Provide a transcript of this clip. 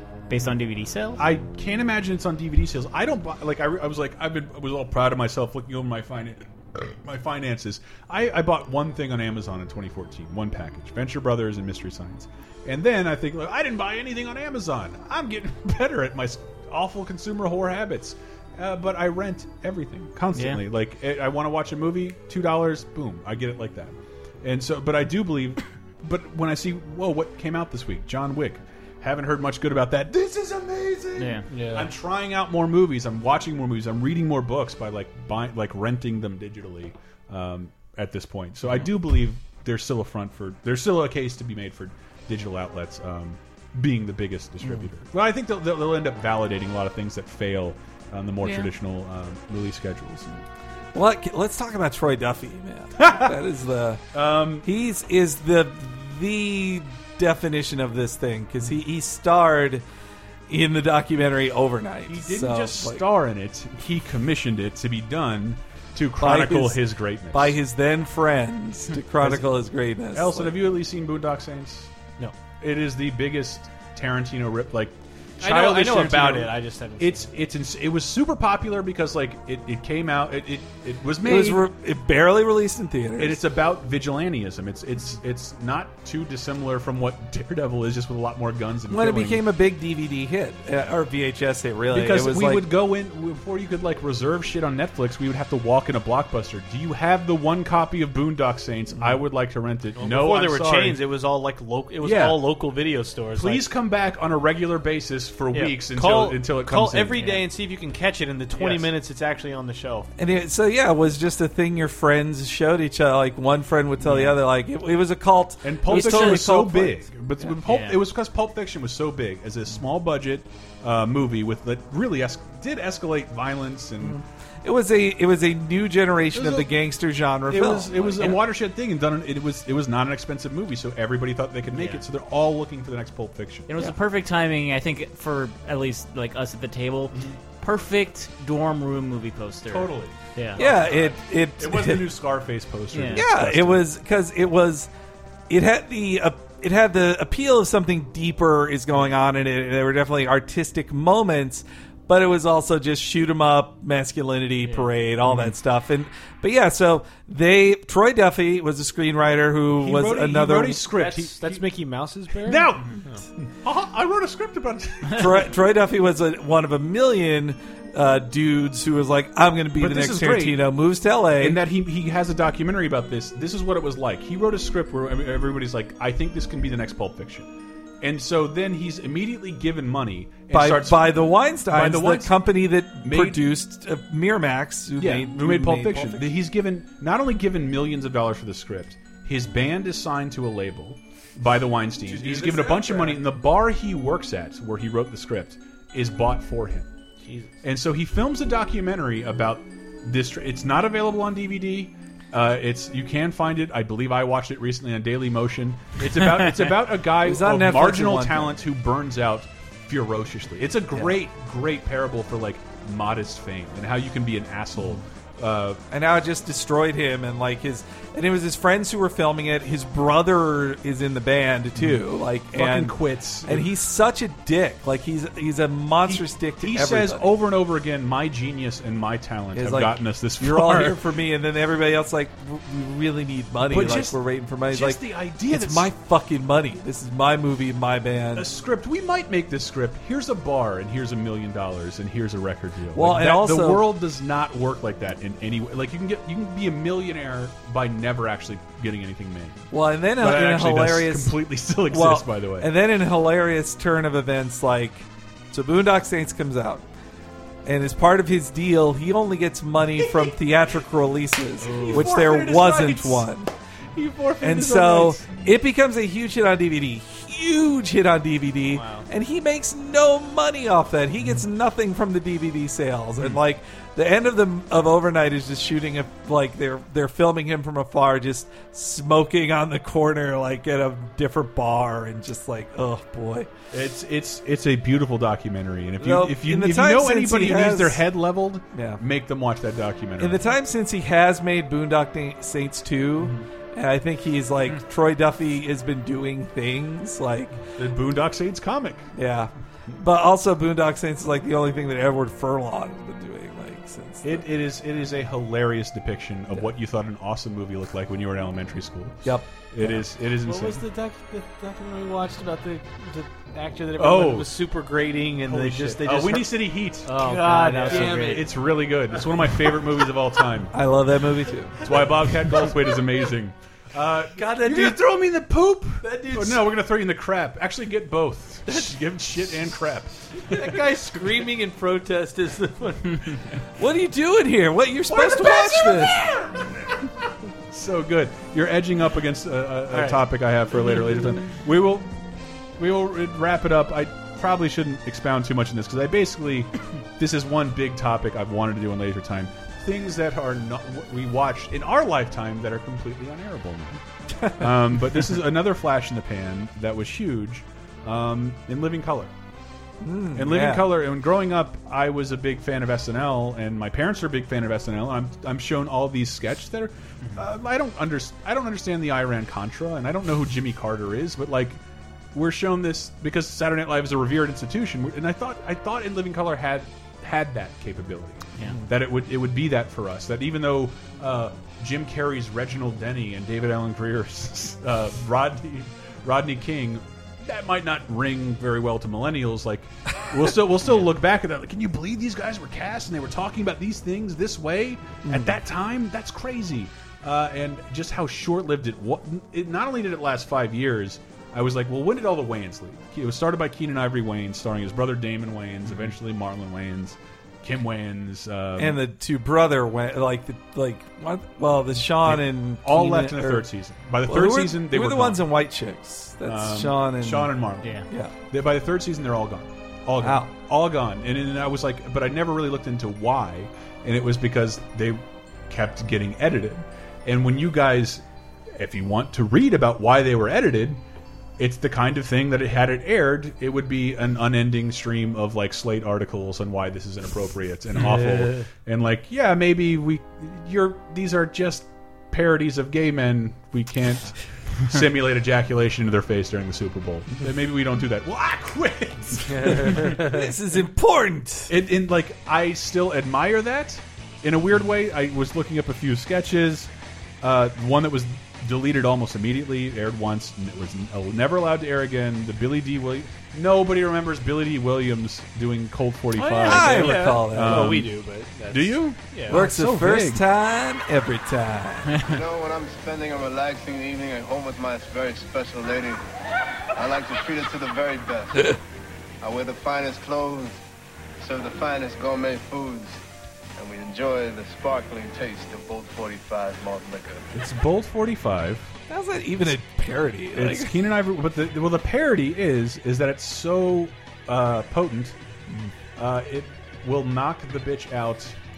based on DVD sales. I can't imagine it's on DVD sales. I don't buy. Like I, re- I was like I've been I was all proud of myself looking over my finan my finances. I, I bought one thing on Amazon in 2014, one package, Venture Brothers and Mystery Science, and then I think like, I didn't buy anything on Amazon. I'm getting better at my s- awful consumer whore habits. Uh, but I rent everything constantly. Yeah. Like eh, I- I want to watch a movie, two dollars, boom, I get it like that. And so, but I do believe. But when I see, whoa, what came out this week? John Wick. Haven't heard much good about that. This is amazing. Yeah. Yeah. I'm trying out more movies. I'm watching more movies. I'm reading more books by like buying, like renting them digitally um, at this point. So I do believe there's still a front for there's still a case to be made for digital outlets um, being the biggest distributor. Well, I think they'll, they'll, they'll end up validating a lot of things that fail on the more traditional um, release schedules. Look, let's talk about Troy Duffy, man. that is the Um, he's is the the definition of this thing because he he starred in the documentary Overnight. He didn't So, just like, star in it; he commissioned it to be done to by chronicle his, greatness. by his then friends to chronicle his greatness. Elson, Like, have you at least seen Boondock Saints? No. It is the biggest Tarantino rip. Like I childish know, I know Tarantino- about it. I just haven't. seen It's it's ins it was super popular because like it, it came out it it, it was made It was re- it barely released in theaters. and it's about vigilantism. It's it's it's not too dissimilar from what Daredevil is, just with a lot more guns and when it killing. became a big DVD hit uh, or VHS hit, really, because it was we like, would go in before you could like reserve shit on Netflix. We would have to walk in a blockbuster. Do you have the one copy of Boondock Saints? I would like to rent it. it. no, before Oh, I'm there were sorry. chains, it was all like local. It was Yeah. all local video stores. Please come back on a regular basis for like, yeah, weeks until call, until it call comes every in. day and see if you can catch it in the twenty Yes. minutes it's actually on the shelf. and it, so yeah, it was just a thing your friends showed each other. Like one friend would tell the other, like it, it was a cult. And it Pulp was Fiction totally was so cult big, place. but when Pulp, Yeah. it was because Pulp Fiction was so big as a small budget uh, movie with that really es did escalate violence and Mm-hmm. It was a it was a new It generation was of a- the gangster genre. it film. was it was Like, a yeah. watershed thing and done. It was it was not an expensive movie, so everybody thought they could make Yeah. it. So they're all looking for the next Pulp Fiction. It was the perfect timing, I think, for at least like us at the table. Mm-hmm. Perfect dorm room movie poster. Totally. Yeah. yeah. It it It was the new Scarface poster. Yeah. Yeah, it was because it was it had the uh, it had the appeal of something deeper is going on in it. There were definitely artistic moments, but it was also just shoot 'em up, masculinity parade, all Mm-hmm. that stuff. And but yeah, so they Troy Duffy was a screenwriter who He was wrote, a- he another wrote a script. That's, that's Mickey Mouse's bear. he, no, Uh-huh, I wrote a script about. it. Troy, Troy Duffy was a, one of a million. Uh, dudes who was like, I'm going to be But the this next is great. Tarantino. Moves to LA. and that he he has a documentary about this. This is what it was like. He wrote a script where every- everybody's like, "I think this can be the next Pulp Fiction," and so then he's immediately given money and by, starts by the Weinsteins, by the the, Weinstein- company that Made- produced uh, Miramax, who yeah, made, who made Pulp Fiction. He's given not only given millions of dollars for the script, his band is signed to a label by the Weinsteins. He's given a bunch of money, and the bar he works at, where he wrote the script, is bought for him. Jesus. And so he films a documentary about this. tr- It's not available on DVD. Uh, it's you can find it. I believe I watched it recently on Daily Motion. It's about it's about a guy was on of Netflix at marginal one time. talent who burns out ferociously. It's a great great parable for like modest fame and how you can be an asshole. Uh, And now it just destroyed him, and like his, and it was his friends who were filming it. His brother is in the band too, like Mm-hmm. Fucking and quits. And he's such a dick. Like he's he's a monstrous dick to he everybody. says over and over again, "My genius and my talent He's have like, gotten us this far." You're all here for me, and then everybody else like "W- we really need money. But like just- we're waiting for money. He's just like the idea it's that's- my fucking money. This is my movie, my band. a script. We might make this script. Here's a bar, and here's a million dollars, and here's a record deal. Well, Like, and that- the also- world does not work like that in any way. Like you can get, you can be a millionaire by never actually getting anything made. Well, and then uh, But in that a actually hilarious, does completely still exists, well, by the way. And then in a hilarious turn of events, like so, Boondock Saints comes out, and as part of his deal, he only gets money from theatrical releases, which there forfeited his wasn't rights. one. You forfeited And his so rights. it becomes a huge hit on DVD, huge hit on DVD, and he makes no money off that. He gets nothing from the DVD sales, and like the end of the of overnight is just shooting a like they're they're filming him from afar, just smoking on the corner like at a different bar, and just like oh boy, it's it's it's a beautiful documentary, and if you Well, if you, in the if you time know since anybody he who needs has- their head leveled, Yeah. make them watch that documentary. In the time since he has made Boondock Na- Saints 2, and I think he's like Troy Duffy has been doing things like the Boondock Saints comic. yeah, but also Boondock Saints is like the only thing that Edward Furlong has been doing like since. It, it is it is a hilarious depiction of what you thought an awesome movie looked like when you were in elementary school. Yep. It is it is What insane. was the, doc, the documentary we watched about the, the actor that Oh. everyone was super grating and Holy they just shit. they Uh, just Windy City Heat. Oh, God, God, that was so damn great. it. It's really good. It's one of my favorite movies of all time. I love that movie too. That's why Bobcat Goldthwait is amazing. Uh, God, that you're dude- gonna throw me in the poop. That dude's- Oh, no, we're gonna throw you in the crap. Actually, get both. Give shit and crap. That guy screaming in protest is the one. What are you doing here? What you're supposed to the best watch this? So good. You're edging up against a, a, a right. topic I have for later. Later time. We will we will wrap it up. I probably shouldn't expound too much on this because I basically this is one big topic I've wanted to do in later time. Things that are not what we watched in our lifetime that are completely unairable now. um, but this is another flash in the pan that was huge um, in Living Color. And Living yeah. Color, and growing up, I was a big fan of SNL, and my parents are a big fan of SNL. I'm I'm shown all these sketches that are, uh, I don't under I don't understand the Iran Contra, and I don't know who Jimmy Carter is, but like we're shown this because Saturday Night Live is a revered institution, and I thought I thought in Living Color had had that capability. Yeah. That it would it would be that for us. That even though uh, Jim Carrey's Reginald Denny and David Allen Greer's uh, Rodney Rodney King. That might not ring very well to millennials. Like, we'll still we'll still look back at that. Like, can you believe these guys were cast and they were talking about these things this way Mm. at that time? That's crazy. Uh, and just how short-lived it was. It, not only did it last five years, I was like, well, when did all the Wayans leave? It was started by Keenan Ivory Wayans, starring his brother Damon Wayans, eventually Marlon Wayans, Kim Wayans, um, Mm-hmm. and the two brother went like the, like what? Well, the Sean and all Keenan- left in the or- third season. By the Well, third who were- season, they who were were the gone. ones in White Chicks. That's Um, Sean and Sean and Marlon. Yeah. yeah. They, by the third season, they're all gone. All gone. Wow. All gone. And, and I was like, but I never really looked into why. And it was because they kept getting edited. And when you guys, if you want to read about why they were edited, it's the kind of thing that it had it aired, it would be an unending stream of like slate articles on why this is inappropriate and awful. And like, yeah, maybe we, you're, these are just parodies of gay men. We can't simulate ejaculation into their face during the Super Bowl. And Maybe we don't do that. Well, I quit. this is important. And, and like, I still admire that in a weird way. I was looking up a few sketches. Uh, one that was deleted almost immediately, aired once, and it was n- oh, never allowed to air again. The Billy D. Williams. Nobody remembers Billy D. Williams doing Cold 45. Oh, I recall Um, that. well, we do, but that's, Do you? Yeah. Works so the first big. time, every time. You know, when I'm spending a relaxing evening at home with my very special lady, I like to treat her to the very best. I wear the finest clothes, serve the finest gourmet foods, and we enjoy the sparkling taste of Bolt 45 malt liquor. It's Bold 45. How's that even a parody? Like, It's Keenan Ivory, but the well, the parody is is that it's so uh, potent, uh, it will knock the bitch out